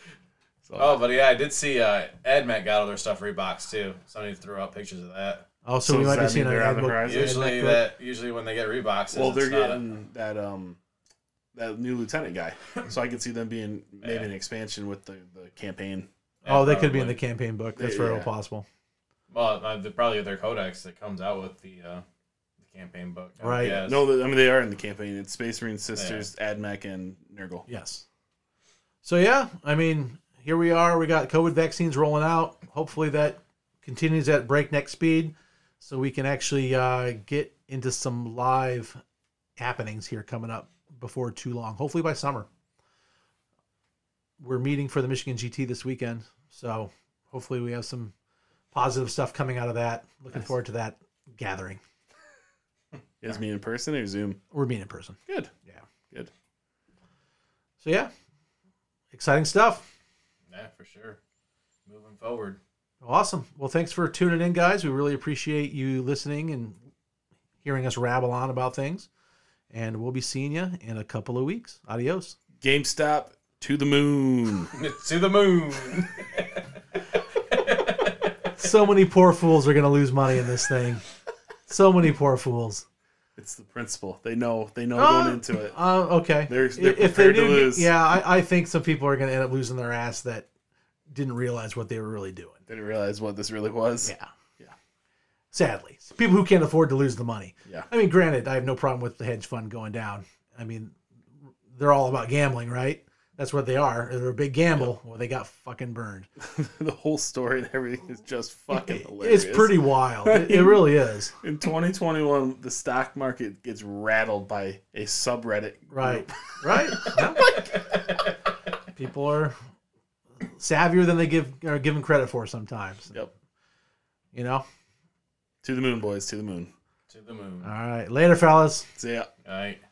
Oh, but yeah, I did see uh, AdMet got all their stuff reboxed too. Somebody threw out pictures of that. Oh, so, So we does might be that seeing mean an they're on the ad book- horizon? Usually ad book. that usually when they get reboxes, well, they're it's not a- getting that um that new lieutenant guy, so I could see them being maybe an expansion with the, the campaign. yeah, Oh, they could be in the probably. campaign book. That's Yeah. very possible. well, uh, they're probably their codex that comes out with the, uh, the campaign book. I would Right. guess. No, the, I mean they are in the campaign. It's Space Marine Sisters, Admech, and Nurgle. Yes. So yeah, I mean, here we are. We got COVID vaccines rolling out. Hopefully that continues at breakneck speed, so we can actually uh, get into some live happenings here coming up before too long. Hopefully by summer. We're meeting for the Michigan GT this weekend, so hopefully we have some positive stuff coming out of that. Looking forward to that gathering. You guys meet in person or Zoom? We're meeting in person. Good. Yeah. Good. So yeah, exciting stuff. yeah, for sure. Moving forward. Awesome. Well, thanks for tuning in, guys. We really appreciate you listening and hearing us rabble on about things. And we'll be seeing you in a couple of weeks. Adios. GameStop to the moon. to the moon. So many poor fools are going to lose money in this thing. So many poor fools. it's the principle. They know. They know Oh. going into it. Uh, okay. They're- they're prepared to do- lose. Yeah, I, I think some people are going to end up losing their ass that didn't realize what they were really doing. Didn't realize what this really was. Yeah. Yeah. Sadly, people who can't afford to lose the money. Yeah. I mean, granted, I have no problem with the hedge fund going down. I mean, they're all about gambling, right? That's what they are. They're a big gamble. Well, they got fucking burned. the whole story and everything is just fucking hilarious. It's pretty wild. It, it really is. In 2021, the stock market gets rattled by a subreddit. Right. Right. Yeah. People are savvier than they give are given credit for sometimes. Yep. You know? To the moon, boys. To the moon. to the moon. All right. Later, fellas. See ya. All right.